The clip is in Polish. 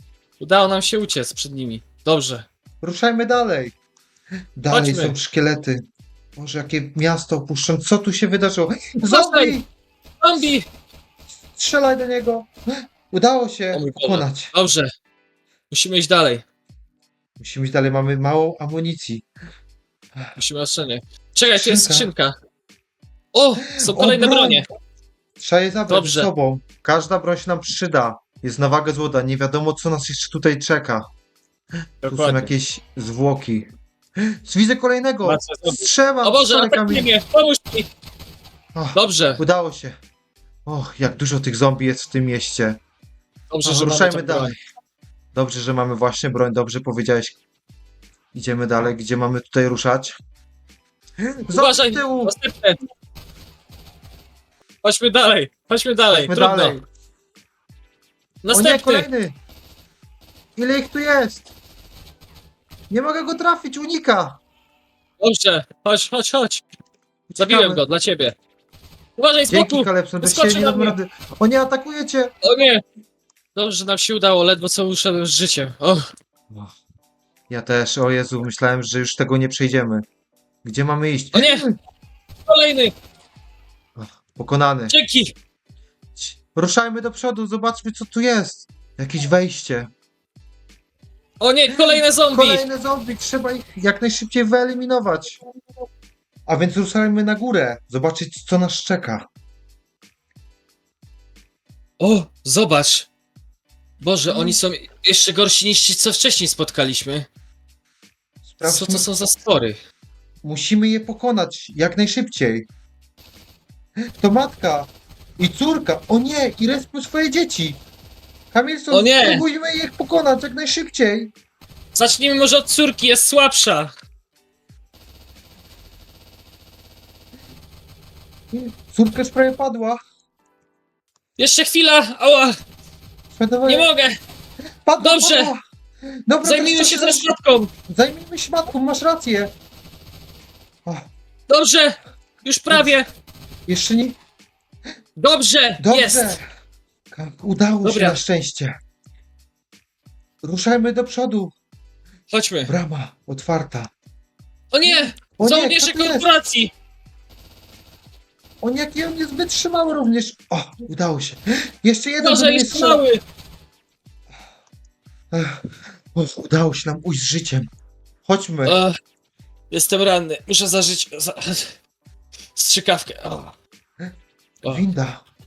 Udało nam się uciec przed nimi. Dobrze. Ruszajmy dalej. Dalej Chodźmy. są szkielety. Może jakie miasto opuszczą. Co tu się wydarzyło? Zombie! Zombie! Strzelaj do niego! Udało się O mój Boże. pokonać. Dobrze. Musimy iść dalej. Musimy iść dalej, mamy mało amunicji. Musimy ostrzenie. Czekaj, tu jest Skrzynka. O! Są kolejne broń. bronie. Trzeba je zabrać Dobrze. ze sobą. Każda broń się nam przyda. Jest na wagę złota. Nie wiadomo, co nas jeszcze tutaj czeka. Tu są jakieś zwłoki. Widzę kolejnego! Strzelam! O Boże, atakuje mnie! Pomóż mi! Dobrze. Udało się. Och, jak dużo tych zombie jest w tym mieście. Dobrze, No, że mamy ruszajmy tą broń. dalej. Dobrze, że mamy właśnie broń, dobrze powiedziałeś. Idziemy dalej, gdzie mamy tutaj ruszać? Za Uważaj! tyłu! Następne! Chodźmy dalej! Chodźmy dalej! Chodźmy Trudno. dalej. O nie, Następny! kolejny! Ile ich tu jest? Nie mogę go trafić, unika! Dobrze, chodź, chodź, chodź. Zabiłem Uciekamy. go dla ciebie. Uważaj, z Dzięki! Kalepson, bez Wyskoczy ciebie nie na dam mnie. rady. O nie, atakujecie! O nie! Dobrze, że nam się udało, ledwo co uszedłem z życiem. O, Ja też, o Jezu, myślałem, że już tego nie przejdziemy. Gdzie mamy iść? O nie! kolejny! Pokonany. Dzięki! Ruszajmy do przodu, zobaczmy co tu jest. Jakieś wejście. O nie, kolejne zombie! Kolejne zombie, trzeba ich jak najszybciej wyeliminować. A więc ruszajmy na górę, zobaczyć co nas czeka. O, zobacz! Boże, oni są jeszcze gorsi niż ci, co wcześniej spotkaliśmy. Co Sprawdźmy, to są za spory? musimy je pokonać jak najszybciej. To matka i córka, o nie, i respią swoje dzieci. Hamilton, O nie! spróbujmy ich pokonać jak najszybciej. Zacznijmy może od córki, jest słabsza. Córka już prawie padła. Jeszcze chwila! Ała! Nie mogę! Padła, Dobrze. padła. Dobra, Zajmijmy się teraz- matką! Zajmijmy się matką, masz rację. O, Dobrze! Już prawie! jeszcze nie. Dobrze! Dobrze. Jest! Ka- Udało się Dobra. na szczęście. Ruszajmy do przodu. Chodźmy. Brama otwarta. O nie! O nie, Żołnierze kto to jest? korporacji! On jaki on jest wytrzymały również. O, udało się. Jeszcze jeden strzela. mały! Ech, O, udało się nam ujść z życiem. Chodźmy. Jestem ranny. Muszę zażyć za... strzykawkę. O. O. Winda.